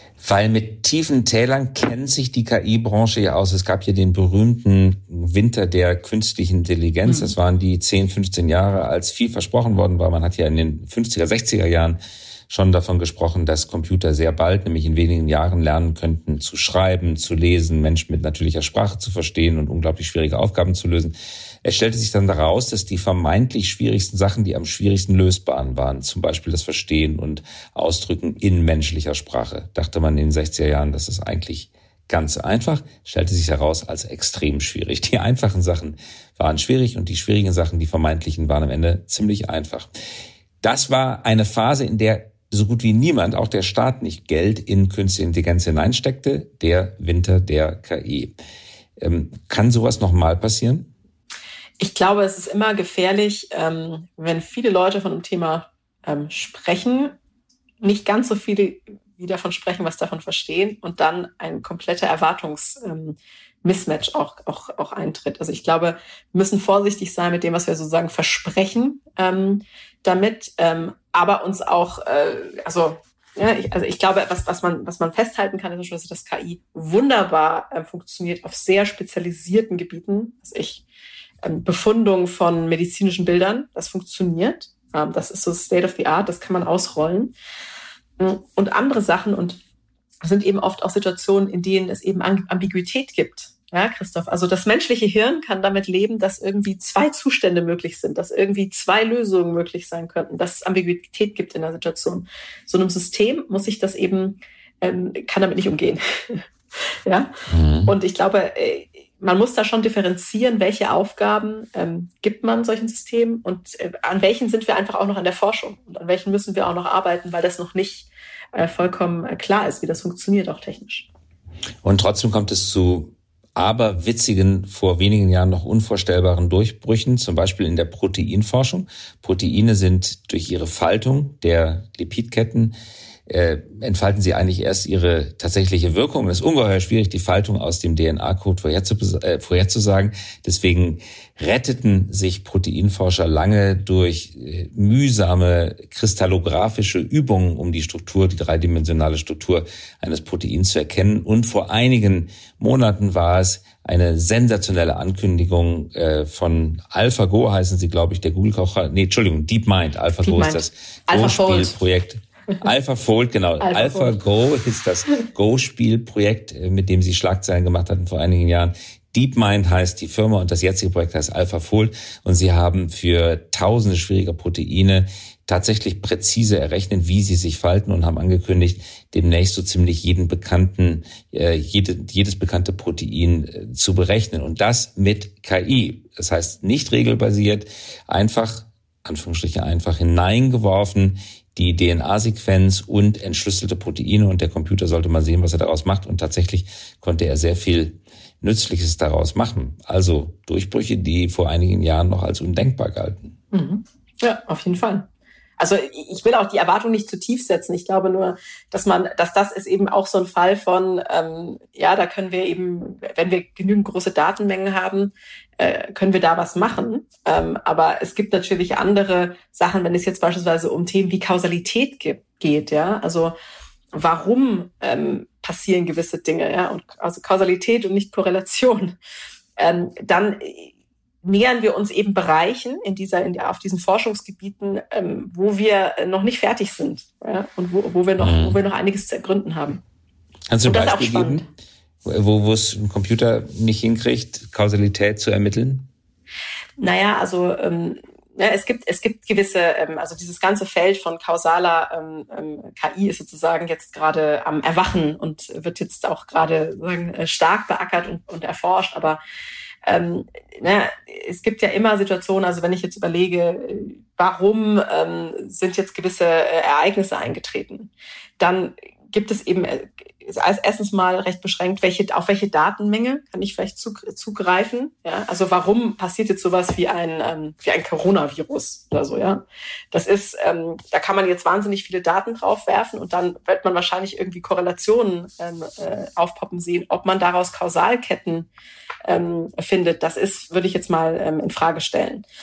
Weil mit tiefen Tälern kennt sich die KI-Branche ja aus. Es gab ja den berühmten Winter der künstlichen Intelligenz. Mhm. Das waren die 10, 15 Jahre, als viel versprochen worden war. Man hat ja in den 50er, 60er Jahren schon davon gesprochen, dass Computer sehr bald, nämlich in wenigen Jahren, lernen könnten zu schreiben, zu lesen, Menschen mit natürlicher Sprache zu verstehen und unglaublich schwierige Aufgaben zu lösen. Es stellte sich dann daraus, dass die vermeintlich schwierigsten Sachen die am schwierigsten lösbaren waren. Zum Beispiel das Verstehen und Ausdrücken in menschlicher Sprache. Dachte man in den 60er Jahren, das ist eigentlich ganz einfach, stellte sich heraus als extrem schwierig. Die einfachen Sachen waren schwierig und die schwierigen Sachen, die vermeintlichen, waren am Ende ziemlich einfach. Das war eine Phase, in der so gut wie niemand, auch der Staat nicht Geld in künstliche Intelligenz hineinsteckte, der Winter der KI. Ähm, kann sowas nochmal passieren? Ich glaube, es ist immer gefährlich, ähm, wenn viele Leute von einem Thema ähm, sprechen, nicht ganz so viele wie davon sprechen, was davon verstehen und dann ein kompletter Erwartungsmismatch auch, auch, auch eintritt. Also ich glaube, wir müssen vorsichtig sein mit dem, was wir sozusagen versprechen. Ähm, damit, ähm, aber uns auch, äh, also ja, ich, also ich glaube, was, was, man, was man festhalten kann, ist, dass das KI wunderbar äh, funktioniert auf sehr spezialisierten Gebieten. Also ich, ähm, Befundung von medizinischen Bildern, das funktioniert. Ähm, das ist so State of the Art, das kann man ausrollen. Mm, und andere Sachen und sind eben oft auch Situationen, in denen es eben Ambiguität gibt. Ja, Christoph. Also das menschliche Hirn kann damit leben, dass irgendwie zwei Zustände möglich sind, dass irgendwie zwei Lösungen möglich sein könnten, dass es Ambiguität gibt in der Situation. So einem System muss ich das eben, ähm, kann damit nicht umgehen. ja. Mhm. Und ich glaube, äh, man muss da schon differenzieren, welche Aufgaben ähm, gibt man solchen Systemen und äh, an welchen sind wir einfach auch noch an der Forschung und an welchen müssen wir auch noch arbeiten, weil das noch nicht äh, vollkommen äh, klar ist, wie das funktioniert, auch technisch. Und trotzdem kommt es zu aber witzigen, vor wenigen Jahren noch unvorstellbaren Durchbrüchen, zum Beispiel in der Proteinforschung. Proteine sind durch ihre Faltung der Lipidketten äh, entfalten sie eigentlich erst ihre tatsächliche Wirkung. Es ist ungeheuer schwierig, die Faltung aus dem DNA-Code äh, vorherzusagen. Deswegen retteten sich Proteinforscher lange durch äh, mühsame kristallographische Übungen, um die Struktur, die dreidimensionale Struktur eines Proteins zu erkennen. Und vor einigen Monaten war es eine sensationelle Ankündigung äh, von AlphaGo, heißen sie, glaube ich, der Google-Kocher. Nee, Entschuldigung, DeepMind. AlphaGo ist das Go-Spielprojekt. AlphaFold, genau. Alpha, Alpha Go ist das Go-Spielprojekt, äh, mit dem sie Schlagzeilen gemacht hatten vor einigen Jahren. DeepMind heißt die Firma und das jetzige Projekt heißt AlphaFold und sie haben für tausende schwieriger Proteine tatsächlich präzise errechnet, wie sie sich falten und haben angekündigt, demnächst so ziemlich jeden bekannten, äh, jede, jedes bekannte Protein äh, zu berechnen. Und das mit KI. Das heißt nicht regelbasiert, einfach, Anführungsstriche einfach hineingeworfen die DNA-Sequenz und entschlüsselte Proteine und der Computer sollte mal sehen, was er daraus macht. Und tatsächlich konnte er sehr viel Nützliches daraus machen. Also Durchbrüche, die vor einigen Jahren noch als undenkbar galten. Mhm. Ja, auf jeden Fall. Also ich will auch die Erwartung nicht zu tief setzen. Ich glaube nur, dass man, dass das ist eben auch so ein Fall von, ähm, ja, da können wir eben, wenn wir genügend große Datenmengen haben, äh, können wir da was machen. Ähm, aber es gibt natürlich andere Sachen, wenn es jetzt beispielsweise um Themen wie Kausalität gibt, geht, ja. Also warum ähm, passieren gewisse Dinge, ja, und also Kausalität und nicht Korrelation. Ähm, dann nähern wir uns eben Bereichen in dieser, in, auf diesen Forschungsgebieten, ähm, wo wir noch nicht fertig sind ja? und wo, wo, wir noch, mhm. wo wir noch einiges zu ergründen haben. Kannst du ein Beispiel geben, wo, wo es ein Computer nicht hinkriegt, Kausalität zu ermitteln? Naja, also ähm, ja, es gibt es gibt gewisse, ähm, also dieses ganze Feld von kausaler ähm, ähm, KI ist sozusagen jetzt gerade am Erwachen und wird jetzt auch gerade äh, stark beackert und, und erforscht, aber ähm, ne, es gibt ja immer Situationen, also wenn ich jetzt überlege, warum ähm, sind jetzt gewisse äh, Ereignisse eingetreten, dann gibt es eben äh, als erstens mal recht beschränkt, welche, auf welche Datenmenge kann ich vielleicht zugreifen. Ja? Also warum passiert jetzt sowas wie ein, ähm, wie ein Coronavirus oder so, ja? Das ist, ähm, da kann man jetzt wahnsinnig viele Daten draufwerfen und dann wird man wahrscheinlich irgendwie Korrelationen ähm, äh, aufpoppen sehen, ob man daraus Kausalketten ähm, findet. Das ist, würde ich jetzt mal ähm, in Frage stellen.